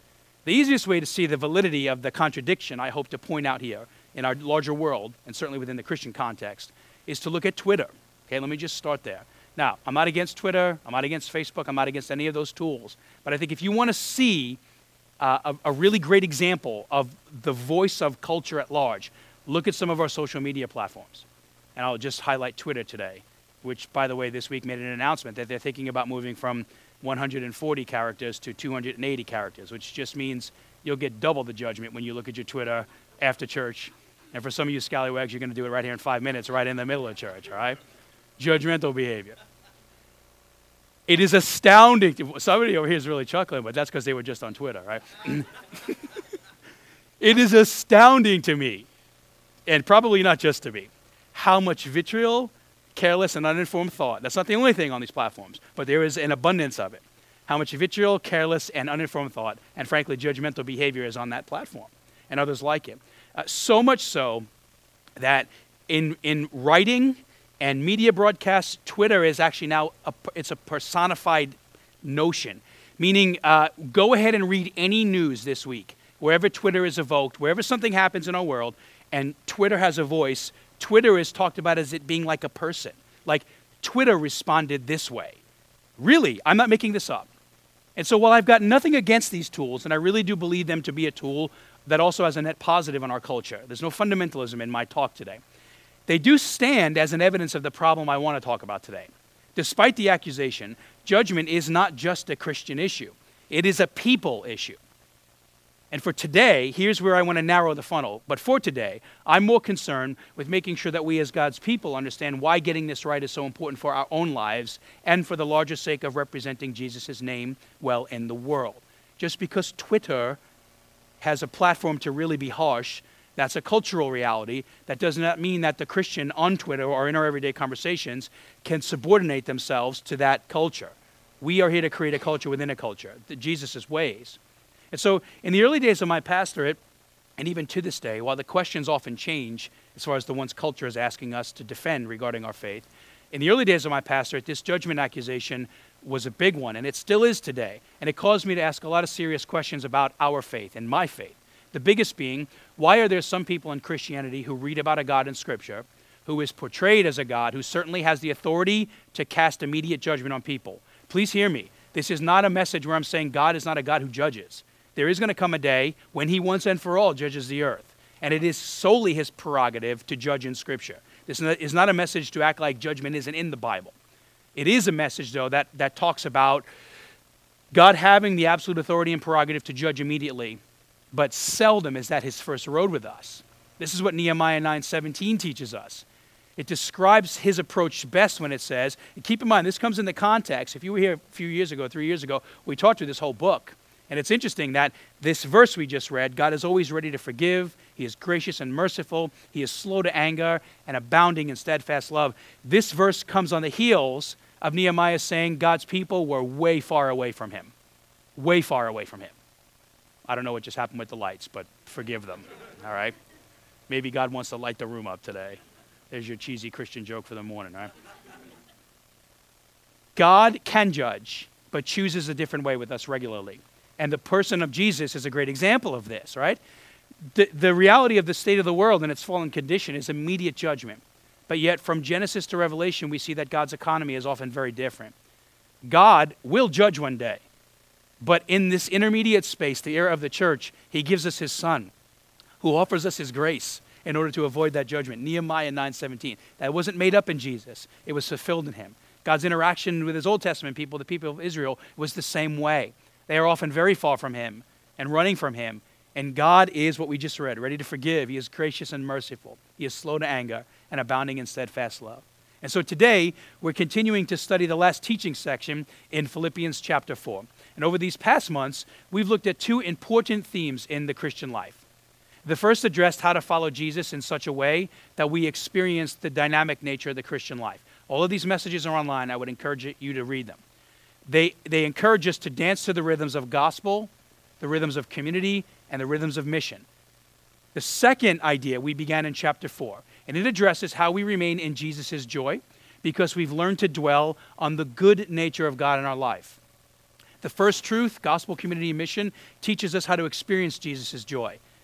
The easiest way to see the validity of the contradiction I hope to point out here in our larger world, and certainly within the Christian context, is to look at Twitter. Okay, let me just start there. Now, I'm not against Twitter, I'm not against Facebook, I'm not against any of those tools. But I think if you want to see uh, a, a, really great example of the voice of culture at large, look at some of our social media platforms. And I'll just highlight Twitter today, which, by the way, this week made an announcement that they're thinking about moving from 140 characters to 280 characters, which just means you'll get double the judgment when you look at your Twitter after church. And for some of you scallywags, you're going to do it right here in five minutes, right in the middle of church, all right? judgmental behavior. It is astounding. Somebody over here is really chuckling, but that's because they were just on Twitter, right? it is astounding to me, and probably not just to me, how much vitriol, careless, and uninformed thought. That's not the only thing on these platforms, but there is an abundance of it. How much vitriol, careless, and uninformed thought, and frankly, judgmental behavior is on that platform, and others like it. Uh, so much so that in, in writing and media broadcasts, Twitter is actually now a, it's a personified notion, meaning uh, go ahead and read any news this week, wherever Twitter is evoked, wherever something happens in our world, and Twitter has a voice. Twitter is talked about as it being like a person, like Twitter responded this way. Really, I'm not making this up. And so, while I've got nothing against these tools, and I really do believe them to be a tool that also has a net positive on our culture, there's no fundamentalism in my talk today they do stand as an evidence of the problem I want to talk about today. Despite the accusation, judgment is not just a Christian issue, it is a people issue. And for today, here's where I want to narrow the funnel. But for today, I'm more concerned with making sure that we as God's people understand why getting this right is so important for our own lives and for the larger sake of representing Jesus' name well in the world. Just because Twitter has a platform to really be harsh that's a cultural reality. That does not mean that the Christian on Twitter or in our everyday conversations can subordinate themselves to that culture. We are here to create a culture within a culture, Jesus' ways. And so, in the early days of my pastorate, and even to this day, while the questions often change as far as the ones culture is asking us to defend regarding our faith, in the early days of my pastorate, this judgment accusation was a big one, and it still is today. And it caused me to ask a lot of serious questions about our faith and my faith. The biggest being, why are there some people in Christianity who read about a God in Scripture who is portrayed as a God who certainly has the authority to cast immediate judgment on people? Please hear me. This is not a message where I'm saying God is not a God who judges. There is going to come a day when He once and for all judges the earth. And it is solely His prerogative to judge in Scripture. This is not a message to act like judgment isn't in the Bible. It is a message, though, that, that talks about God having the absolute authority and prerogative to judge immediately but seldom is that his first road with us. This is what Nehemiah 9:17 teaches us. It describes his approach best when it says, and keep in mind, this comes in the context. If you were here a few years ago, three years ago, we talked through this whole book. And it's interesting that this verse we just read, God is always ready to forgive. He is gracious and merciful. He is slow to anger and abounding in steadfast love. This verse comes on the heels of Nehemiah saying God's people were way far away from him. Way far away from him. I don't know what just happened with the lights, but forgive them. All right? Maybe God wants to light the room up today. There's your cheesy Christian joke for the morning, right? God can judge, but chooses a different way with us regularly. And the person of Jesus is a great example of this, right? The, the reality of the state of the world and its fallen condition is immediate judgment. But yet, from Genesis to Revelation, we see that God's economy is often very different. God will judge one day. But in this intermediate space, the era of the church, he gives us his son who offers us his grace in order to avoid that judgment. Nehemiah 9:17. That wasn't made up in Jesus. It was fulfilled in him. God's interaction with his Old Testament people, the people of Israel, was the same way. They are often very far from him and running from him. And God is what we just read, ready to forgive. He is gracious and merciful. He is slow to anger and abounding in steadfast love. And so today, we're continuing to study the last teaching section in Philippians chapter 4. And over these past months, we've looked at two important themes in the Christian life. The first addressed how to follow Jesus in such a way that we experience the dynamic nature of the Christian life. All of these messages are online. I would encourage you to read them. They, they encourage us to dance to the rhythms of gospel, the rhythms of community, and the rhythms of mission. The second idea we began in chapter 4, and it addresses how we remain in Jesus' joy because we've learned to dwell on the good nature of God in our life. The first truth, gospel community mission, teaches us how to experience Jesus' joy.